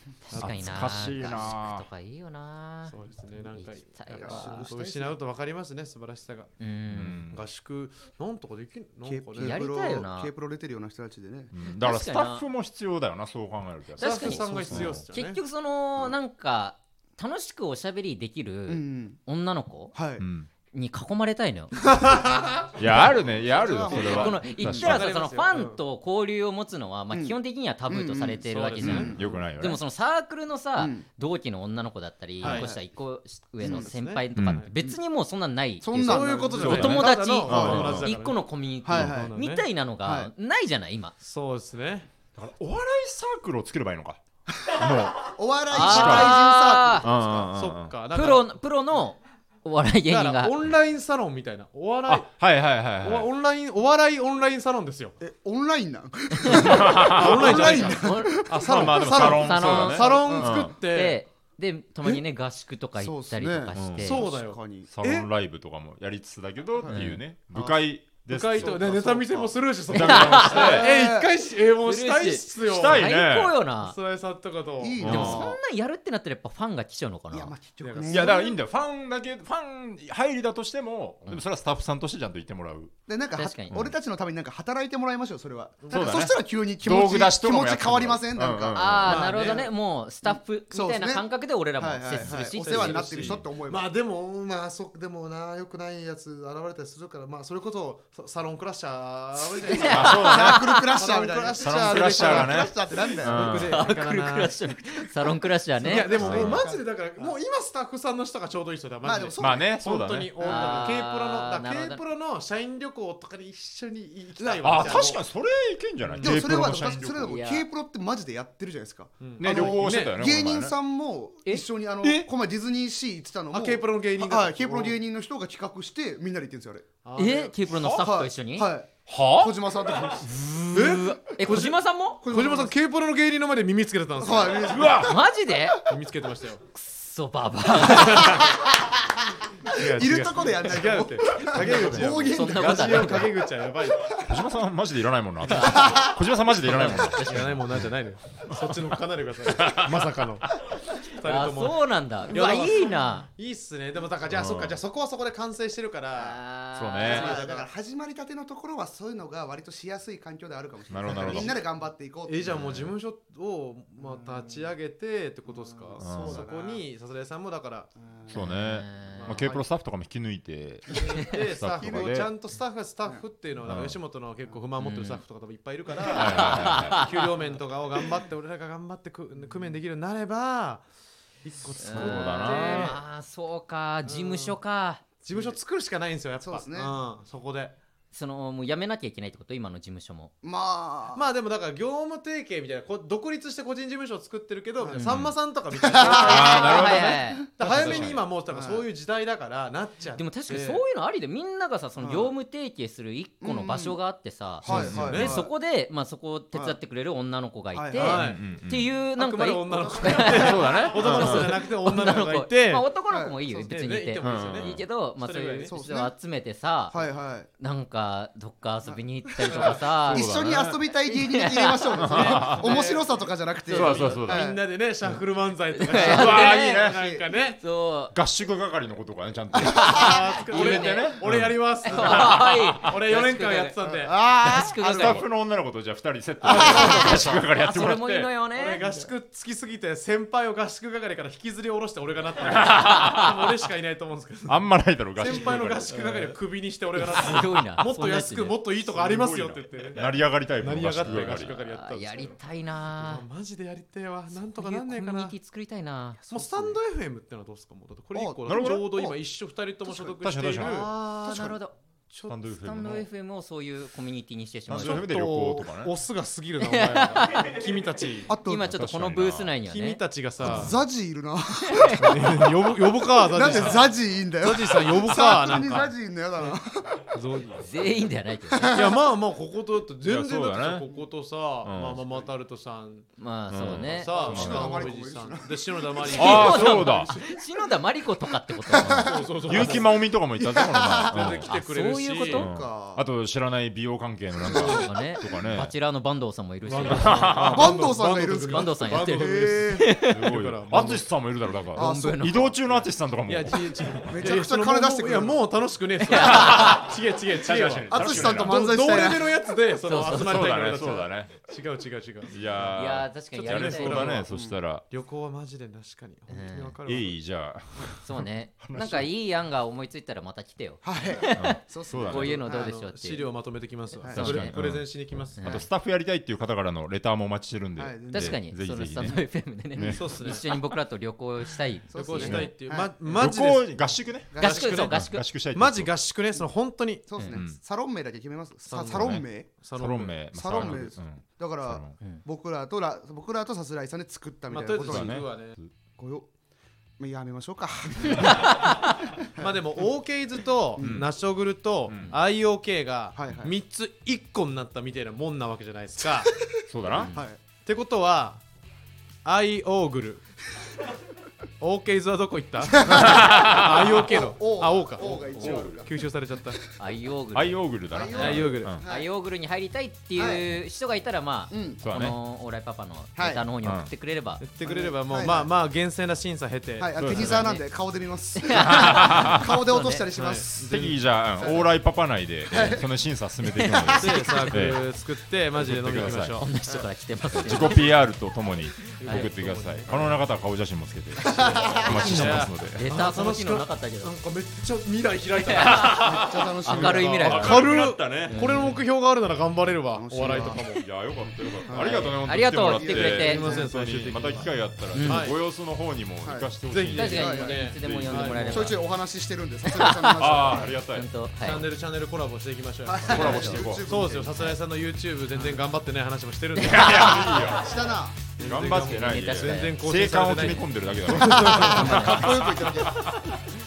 確かにな懐かしい合な宿とかいいよなそうですね、なんか行きたいわやっぱ失うと分かりますね、素晴らしさが。ううんん合宿、なんとかできるなんか K-PRO やね。りたいよな K-PRO 出てるような人たちでねうんだからスタッフも必要だよなそう考えるとやっぱ確かにスタッフさんが必要っすよね。結局そのなんか楽しくおしゃべりできうるん女の子はいうんに囲まれたいのよいやあるねいやあるよそれこはの言ったらわかさりそのますフよァンと交流を持つのは、まあ、うん基本的にはタブーとされているうんうわんけじゃん、そうよくないよねでもそのサークルのさ、うん同期の女の子だったり、はいはいこうした1個上のそうですね先輩とかってうん別にもうそんなんないってそいんうなさ、んそういうことじゃなおい友達ただのお友達だからね1個のコミュニテはいィはいそうみたいなのはがないじゃない今そうですね。だからお笑いサークルを作ればいいのかお笑い社会人サーあもうそっか。ーだかプらロプロのお笑い芸人だかがらオンラインサロンみたいな。お笑いあ。はいはいはいおはいオンラインお笑いオンラインサロンですよ。クルえオンラ インなんあオンラインじゃないかあサロンまあまあでもサロンサロンそうだねサロン作って、でで共にね合宿とか行ったりとかそうしっすねて、そうだよ確かにサロンライブとかもやりつつだけどっていうねうん部会で部すと会とねそうかネタ見せもするし、そんネなタ見せもして え、一回し、え、もうしたいっすよ。したいね最高よなスライサーとかと。いいでなもそんなんやるってなったらやっぱファンが来ちゃうのかいなやまあ結局ねいやだからいいんだよファンだけファン入りだとしてもでもそれはスタッフさんとしてちゃんと言ってもらうでなんかは確かに俺たちのためになんか働いてもらいましょうそれはだねなんかそしたら急に気持道ち具出しと気か持もやっちて変わりませんなんうんうんかああ、まあなねるほどねもうスタッフみたいそうですなね感覚で俺らもはいはい接すはるいしお世話になってる人って思えばまあでもまあそでもなよくないやつ現れたりするからまあそれこそササロンクラッシャーみたいなあそうサねークルクラッシャーみたいな サロンクラッシャーがねサロンクラッシャーってなんだようん僕でサロンクだから なラッシャーサロンクラッシャーねいやでももううんマジでだからもう今スタッフさんの人がちょうどいい人だまあマでもジでそうまあねそうだ本当にね大田あ区 K プーロのだなるほど K プロの社員旅行とかに一緒に行きたいわあ確かにそれいけんじゃないでもそれ J-PRO はの社員そ旅れは行もういや K プロってマジでやってるじゃないですかにね旅行してたよね芸人んさんもえ一緒にあのえこの前ディズニーシー行ってたのもあ K プロの芸人がはい K プロの芸人の人が企画してみんなで行ってるんですよあれえ K プロのスタッフと一緒に、はいは小島さんとかええ小島さんも小島さん K プロの芸人の前で耳つけてたんですよはいうわマジで耳つけてました よクソババアいるとこでやんないと違うって陰口や暴言そんなラことはジなオい陰口はやばい小島さんマジでいらないもんな小島さんマジでいらないもんな知らないもんなんじゃないのよそっちの離れがさ まさかの2あ人ともそうなんだういやわだからいいないいっすねでもだからじゃあうんそっかじゃあそこはそこで完成してるからそうあねーまあだから始まりたてのところはそういうのが割としやすい環境であるかもしれないなるほどなるほどみんなで頑張っていこうっていえうじゃあもう事務所をまあ立ち上げてってことですかうんそこにさすらいさんもだからそうねうんまあ K プロスタッフとかも引き抜いてでススタタッッフとフかをでちゃんとスタッフはスタッフっていうのはだかうんら吉本の結構不満持ってるスタッフとか多分いっぱいいるかはいはいらはいはい 給料面とかを頑張って俺らが頑張ってく工面できるようになれば一個そ作うだってななあーそうか事務所か事務所作るしかないんですよやっぱそうっすねんそこでそのもう辞めなきゃいけないってこと今の事務所もまあまあでもだから業務提携みたいなこ独立して個人事務所を作ってるけど、はいさんまさんとかみた いなあーなるほどねはいはいだから早めに今もうだからそういう時代だからなっちゃってでも確かにそういうのありでみんながさその業務提携する一個の場所があってさ、うんうんはいはいでそこで、まあ、そこを手伝ってくれる女の子がいて、はいはいうんうんうんっていうなあんくかまいで女 の子そうだね 男の子じゃなくて女の子がいてまあ、男の子もいいよ、別にいて、ねねもいいですよねうんいいけど、まあ、一そ人うぐらいいうね人そうですを集めてさ、はいはいなんかどっか遊びに行ったりとかさは一い緒に遊びたい芸人に入れましょ うね面白さとかじゃなくてそうそうそうはいみんなでねシャッフル漫才とかうねわーいいねなんかねそう合宿係のことがねちゃんとあーいいね俺ね俺やりますかわいい俺4年間やってたんであ合宿ースタッフの女の子とじゃあ2人セットで合宿係やあってそもられっもいいのてよね俺合宿つきすぎて先輩を合宿係から引きずり下ろして俺がなったんだでも俺しかいないと思うんですけどあんまないだろ合宿係先輩の合宿係をクビにして俺がなったすごいなもっと安くもっっといいとこありますよって言って成り上がりタイプ成のり合上がっ宿て合宿係係やってたんですやけどりたいなあマジでやりてえわなんとこかういうなんコねミえかュなニティ作りたいなもうスタンド FM ってのはどうですかもうだってこれ以降あなるほちどょうど今一緒二人とも所属している確かに確かあーなるほどちスょっタンドスタンド FM をそういうコミュニティにしてしまうスタンド FM で旅行とかねオスが過 ぎるなお前ら君たちあと今ちょっとこのブース内には君ねたちがさザジいるな呼ぶ呼ぶかザなんジでさんザジいいんだよザジさん呼ぶサかークなルんにかザジいんだよだな全員ではないけどねいやまあまあこことだって全然いやそうだだっねてこことさ、まあママタルトさんまあそうねさあうん篠田真理子さんで篠田真理子ああそうだ篠田真理子とかってこと そうそうそう結城真央美とかもいたぞこの前全うん然来てくれるしあそういう ことうんあと知らない美容関係 のなんかなんかねとかねバチェラーの坂東さんもいるし坂東さんがいるんですか坂東さんやってるえすごいだかよら淳さんもいるだろだかあそうら移動中の淳さんとかもいや違う違うめちゃくちゃ金出してくるいやもう楽しくねえっす よ違え違え違えわ確かーに淳さんと同漫才し同たレいベなルのやつでそのそうそう集まりそうたいだぐらいねったそうだね違う違う違ういいややー確かーにややりれたいそうなだねそしたら旅行はマジで確かに本当にわかるえわいじゃそうねなんかいい案が思いついたらまた来てよはいそうそうそうだねこういうのどうでしょうって資いう料まとめてきますわはいプ確かレにプレゼンしに来ますうんああとスタッフやりたいっていう方からのレターもお待ちしてるんではい全然確かにぜそのひぜスひタンドね FM でねねそうっすね一緒に僕らと旅行したいそう旅っすね行したいっていうはいまマ旅ジで行合宿ね合宿そう合宿合宿したいってマジ合宿ねその本当にそうですね、うんサロン名だけ決めますサササロロンン名名ササロン名名サロン名ですうんだかサロらン僕らとら僕らとさすらいさんで作ったみまたあいとなこりあえとずに、ね軸はねごよまあやめましょうかまあでも OK ズとナショグルとうん IOK がはいはい3つ1個になったみたいなもんなわけじゃないですかそうだなはいってことは IO グ ル OK ズはどこ行った ?IOK のおあ O かおが一応あるか吸収されちゃったアイオーグアイルオーグルだなアイオーグルうんアイオーグルに入りたいっていう人がいたらまあうんそうこだねのオーライパパのネタの方に送ってくれれば言ってくれればもう、はいまあまあ厳正な審査経て、はいあそうですねテニサーなんで顔で見ます 顔で落としたりします、適宜じゃあうんオーライパパ内でえその審査進めていくのででサーえクル作ってマジで飲みに行きましょこんな人から来てますね自己 PR とともに送ってください。可能な方は顔写真もつけてお待ちしてますので。 レターその機能なかったけうどかめっちゃ未来開いめっちたなゃ楽しみだ明るい未来が明るいたね。これの目標があるなら頑張れるわ楽しみだお笑いとかもいやよかったよかった。ありがとうね本当ありがとう来来ててもらくれて本当にすいません最終的にまた機会あったらちょっとご様子の方にも行かしてほぜしいひんぜで。確ひかにいつでも呼んでもらえれちょばいちちょいお話ししてるんでさすらいさんの話ああありがたゃい ん。とチャンはネルチャンネルコラボしていきましょうよコラボしていこう。そうですよさすらいさんの YouTube 全然頑張ってない話もしてるんでしたな頑張ってないで。全然更生新さ還をれて詰ないめ込んでるだけだろ。かっこよく言ってるけど